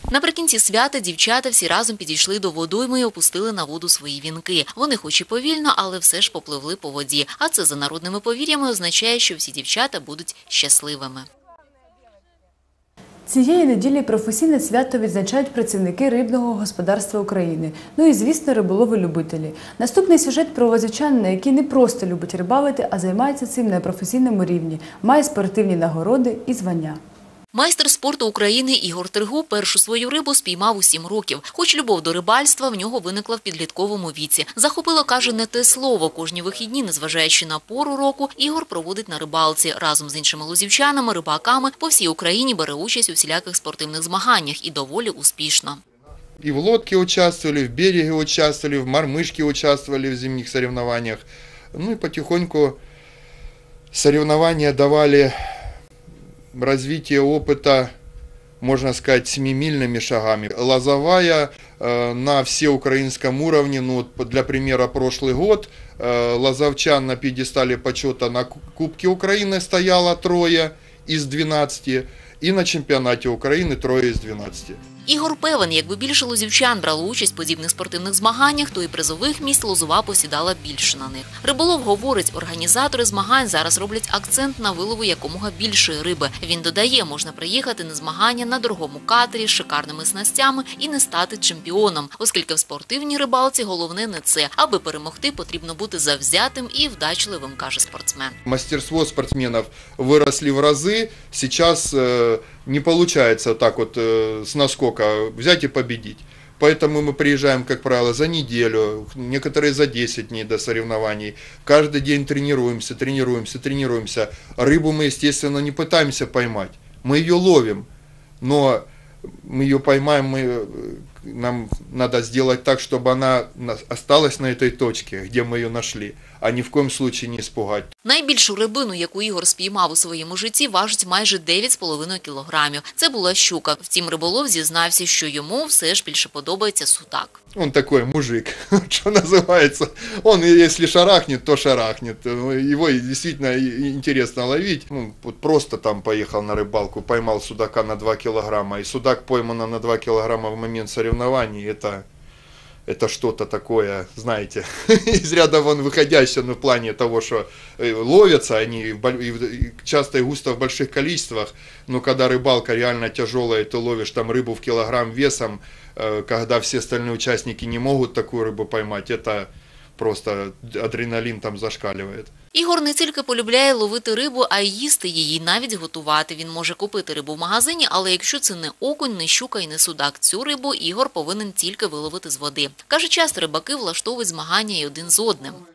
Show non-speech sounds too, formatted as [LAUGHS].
Наприкінці свята дівчата всі разом підійшли до водойми і опустили на воду свої вінки. Вони хоч і повільно, але все ж попливли по воді. А це за народними повір'ями означає, що всі дівчата будуть щасливими. Цієї неділі професійне свято відзначають працівники рибного господарства України. Ну і звісно, риболови-любителі. Наступний сюжет про лозівчанина, який не просто любить рибалити, а займається цим на професійному рівні, має спортивні нагороди і звання. Майстер спорту України Ігор Тригу першу свою рибу спіймав у сім років. Хоч любов до рибальства в нього виникла в підлітковому віці. Захопило, каже, не те слово. Кожні вихідні, незважаючи на пору року, Ігор проводить на рибалці. Разом з іншими лозівчанами, рибаками по всій Україні бере участь у всіляких спортивних змаганнях і доволі успішно. И в лодке участвовали, в береге участвовали, в мормышке участвовали в зимних соревнованиях. Ну и потихоньку соревнования давали развитие опыта, можно сказать, семимильными шагами. Лозовая э, на всеукраинском уровне, ну для примера прошлый год, э, лозовчан на пьедестале почета на Кубке Украины стояло трое из 12, и на чемпионате Украины трое из 12. Ігор певен, якби більше лозівчан брало участь в подібних спортивних змаганнях, то і призових місць лозова посідала більше на них. Риболов говорить, організатори змагань зараз роблять акцент на вилову якомога більшої риби. Він додає, можна приїхати на змагання на дорогому катері з шикарними снастями і не стати чемпіоном, оскільки в спортивній рибалці головне не це, аби перемогти, потрібно бути завзятим і вдачливим, каже спортсмен. Мастерство спортсменів виросли в рази зараз. Не получается так вот э, с наскока взять и победить. Поэтому мы приезжаем, как правило, за неделю, некоторые за 10 дней до соревнований. Каждый день тренируемся, тренируемся, тренируемся. Рыбу мы, естественно, не пытаемся поймать. Мы ее ловим, но мы ее поймаем, мы, нам надо сделать так, чтобы она на- осталась на этой точке, где мы ее нашли, а ні в коєму случаї не спугати. Найбільшу рибину, яку Ігор спіймав у своєму житті, важить майже 9,5 кілограмів. Це була щука. Втім, риболов зізнався, що йому все ж більше подобається сутак. Він такий мужик, [LAUGHS] що називається. Він, якщо шарахне, то шарахне. Його дійсно інтересно ловити. Ну, просто там поїхав на рибалку, поймав судака на 2 кілограма. І судак поймано на 2 кілограма в момент соревновань. Це это что-то такое, знаете, [LAUGHS] из ряда вон выходящее, ну, в плане того, что э, ловятся они часто и густо в больших количествах, но когда рыбалка реально тяжелая, ты ловишь там рыбу в килограмм весом, э, когда все остальные участники не могут такую рыбу поймать, это просто адреналін там зашкалює. Ігор не тільки полюбляє ловити рибу, а й їсти її, навіть готувати. Він може купити рибу в магазині, але якщо це не окунь, не щука і не судак, цю рибу Ігор повинен тільки виловити з води. Каже, часто рибаки влаштовують змагання і один з одним.